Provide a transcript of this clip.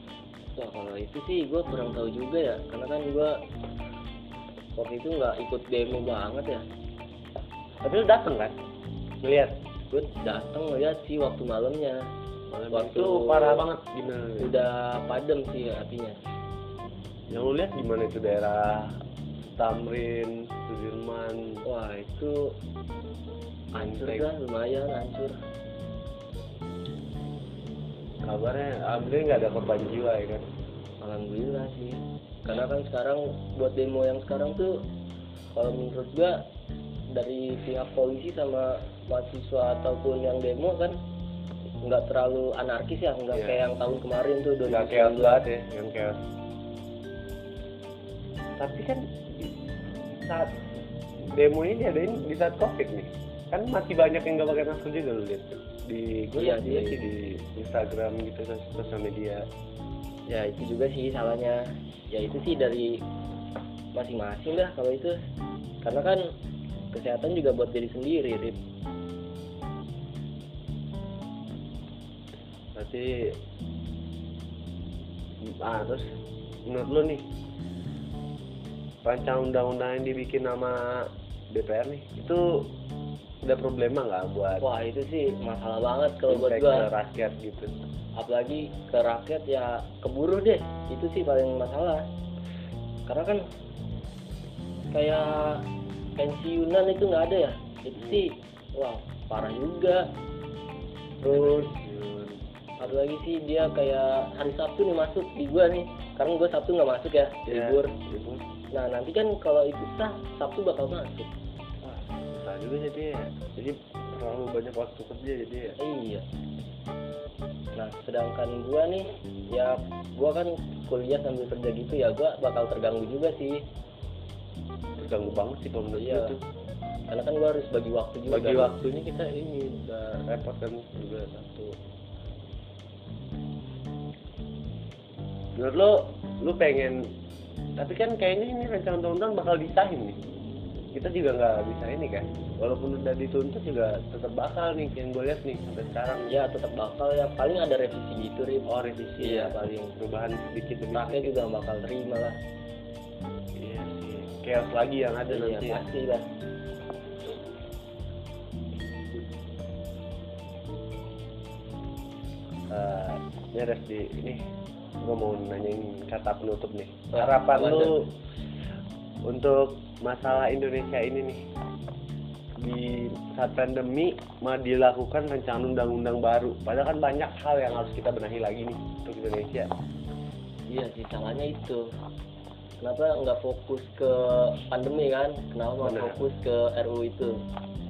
Wah kalau itu sih gue kurang tahu juga ya karena kan gue waktu itu nggak ikut demo banget ya tapi lu dateng kan ngeliat gue datang ngeliat ya sih waktu malamnya Waktu- itu parah banget gimana lu? udah padam sih apinya yang lu lihat gimana itu daerah Tamrin Sudirman wah itu hancur Menteng. kan lumayan hancur kabarnya alhamdulillah nggak ada korban jiwa ya kan alhamdulillah sih karena kan sekarang buat demo yang sekarang tuh kalau menurut gue dari pihak polisi sama mahasiswa ataupun yang demo kan nggak terlalu anarkis ya nggak Iya. kayak yang tahun kemarin tuh nggak 2019. chaos banget ya yang chaos tapi kan saat demo ini diadain di saat covid nih kan masih banyak yang nggak pakai masker juga lu lihat tuh. di gue Iya, lihat iya. sih di Instagram gitu sos- sosial media ya itu juga sih salahnya ya itu sih dari masing-masing lah kalau itu karena kan kesehatan juga buat diri sendiri Rip. berarti ah terus menurut lu nih rancang undang-undang yang dibikin sama DPR nih itu udah problema nggak buat wah itu sih masalah banget kalau buat impact gua ke rakyat gitu apalagi ke rakyat ya keburu deh itu sih paling masalah karena kan kayak pensiunan itu nggak ada ya itu sih wah parah juga terus apalagi sih dia kayak hari Sabtu nih masuk di gua nih karena gua Sabtu nggak masuk ya Ya, libur libur nah nanti kan kalau itu sah Sabtu bakal masuk Nah juga jadi ya. Jadi terlalu banyak waktu kerja jadi ya. Iya. Nah, sedangkan gua nih, ya gua kan kuliah sambil kerja gitu ya, gua bakal terganggu juga sih. Terganggu banget sih kalau menurut Iya. gue tuh. Karena kan gua harus bagi waktu juga. Bagi kan. waktunya kita ini udah repot kan juga satu. Menurut lo, lo pengen tapi kan kayaknya ini rencana undang-undang bakal disahin nih. Kita juga nggak bisa ini kan. Walaupun udah dituntut juga tetap bakal nih yang gue lihat nih sampai sekarang. Ya tetap bakal ya paling ada revisi gitu, Rip. Oh revisi ya Iya. paling perubahan sedikit demi Rakyat juga bakal terima lah. Iya sih. Chaos lagi yang ada Iya, nanti. Ya. pasti lah. Eh, ini harus di ini gue mau nanyain kata penutup nih Ah, harapan gimana? lu untuk masalah Indonesia ini nih di saat pandemi mah dilakukan rencana undang-undang baru padahal kan banyak hal yang harus kita benahi lagi nih untuk Indonesia Iya sih, salahnya itu. Kenapa nggak fokus ke pandemi kan? Kenapa nggak Benar. fokus ke RU itu?